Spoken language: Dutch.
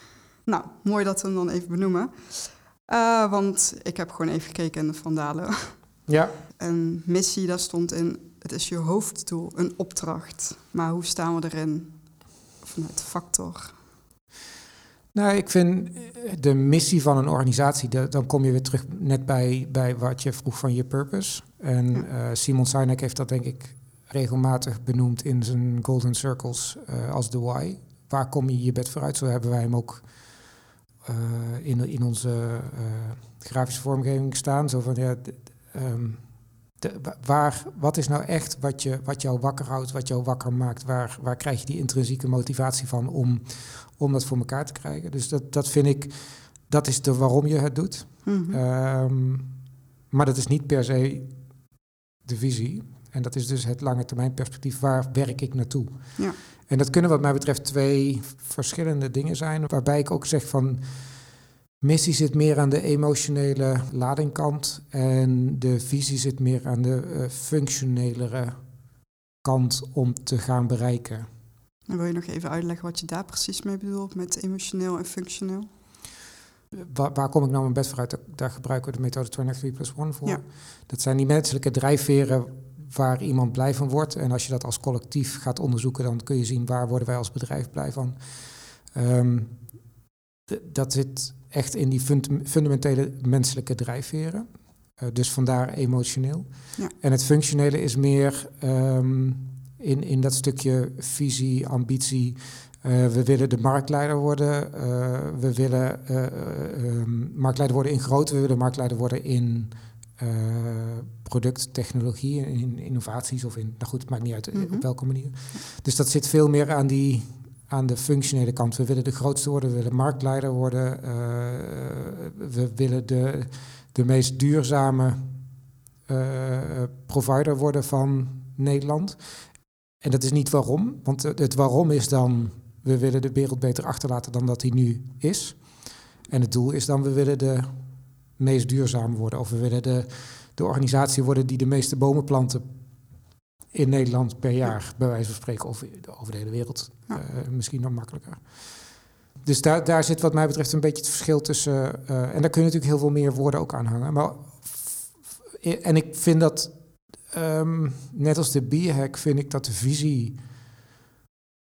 Nou, mooi dat we hem dan even benoemen. Uh, want ik heb gewoon even gekeken in de Vandalen. Ja. Een missie, daar stond in, het is je hoofddoel, een opdracht. Maar hoe staan we erin vanuit factor? Nou, ik vind eh, de missie van een organisatie, dan kom je weer terug net bij, bij wat je vroeg van je purpose. En ja. uh, Simon Sinek heeft dat denk ik regelmatig benoemd in zijn Golden Circles uh, als de why. Waar kom je je bed vooruit? Zo hebben wij hem ook uh, in, in onze grafische vormgeving staan. Zo van, ja, um, de, waar, wat is nou echt wat, je, wat jou wakker houdt, wat jou wakker maakt? Waar, waar krijg je die intrinsieke motivatie van om, om dat voor elkaar te krijgen? Dus dat, dat vind ik, dat is de waarom je het doet. Mm -hmm. um, maar dat is niet per se de visie. En dat is dus het lange termijn perspectief. Waar werk ik naartoe? Ja. En dat kunnen wat mij betreft twee verschillende dingen zijn. Waarbij ik ook zeg van Missie zit meer aan de emotionele ladingkant en de visie zit meer aan de uh, functionelere kant om te gaan bereiken. En wil je nog even uitleggen wat je daar precies mee bedoelt met emotioneel en functioneel? Waar, waar kom ik nou mijn best vooruit? Daar gebruiken we de methode 23 plus 1 voor. Ja. Dat zijn die menselijke drijfveren waar iemand blij van wordt. En als je dat als collectief gaat onderzoeken, dan kun je zien waar worden wij als bedrijf blij van. Um, dat zit echt in die fundamentele menselijke drijfveren. Uh, dus vandaar emotioneel. Ja. En het functionele is meer ehm, in, in dat stukje visie, ambitie. Uh, we willen de marktleider worden. Uh, we willen um, marktleider worden in groot. We willen marktleider worden in product, technologie, in innovaties of in. Nou goed, het maakt niet uit mm -hmm. op welke manier. Dus dat zit veel meer aan die aan de functionele kant. We willen de grootste worden, we willen marktleider worden, uh, we willen de, de meest duurzame uh, provider worden van Nederland. En dat is niet waarom, want het waarom is dan, we willen de wereld beter achterlaten dan dat hij nu is. En het doel is dan, we willen de meest duurzaam worden, of we willen de, de organisatie worden die de meeste bomen planten in Nederland per jaar, bij wijze van spreken, of over de hele wereld. Ja. Uh, misschien nog makkelijker. Dus daar, daar zit wat mij betreft een beetje het verschil tussen. Uh, en daar kun je natuurlijk heel veel meer woorden ook aan hangen. Maar, en ik vind dat, um, net als de bierhack, vind ik dat de visie.